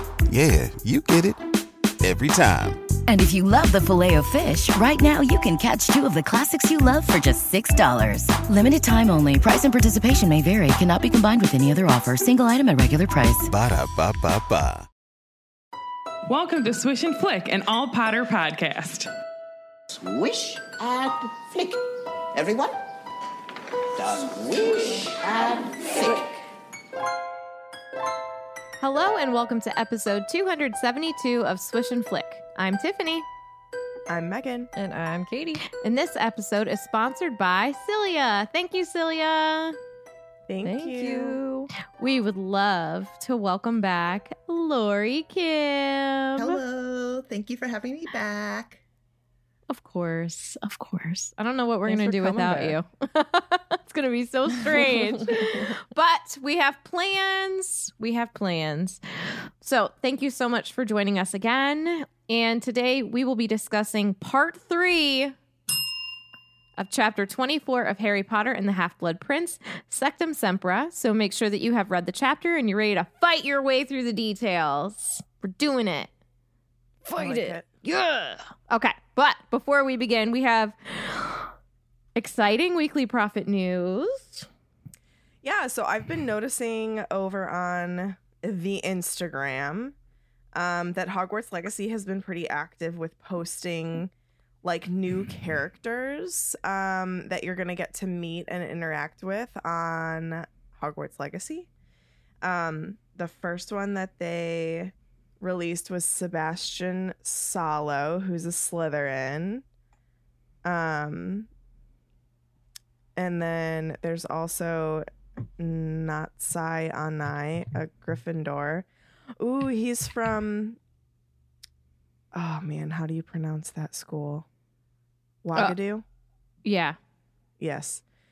Yeah, you get it. Every time. And if you love the filet of fish, right now you can catch two of the classics you love for just $6. Limited time only. Price and participation may vary. Cannot be combined with any other offer. Single item at regular price. Ba da ba ba ba. Welcome to Swish and Flick, an all Potter podcast. Swish and flick. Everyone? Swish and flick. Hello and welcome to episode 272 of Swish and Flick. I'm Tiffany, I'm Megan. And I'm Katie. and this episode is sponsored by Cilia. Thank you, Cilia. Thank, Thank you. you. We would love to welcome back Lorrie Kim. Hello. Thank you for having me back. Of course, of course. I don't know what we're going to do coming without you. it's going to be so strange. but we have plans. We have plans. So, thank you so much for joining us again. And today we will be discussing part three of chapter 24 of Harry Potter and the Half Blood Prince, Sectum Sempra. So, make sure that you have read the chapter and you're ready to fight your way through the details. We're doing it. Fight like it. Yeah. Okay. But before we begin, we have exciting weekly Prophet news. Yeah, so I've been noticing over on the Instagram um, that Hogwarts Legacy has been pretty active with posting like new characters um, that you're gonna get to meet and interact with on Hogwarts Legacy. Um, the first one that they released was Sebastian Sallow, who's a Slytherin. Um, and then there's also Natsai Onai, a Gryffindor. Ooh, he's from. Oh man, how do you pronounce that school? Uh, Wagadu? Yeah. yes.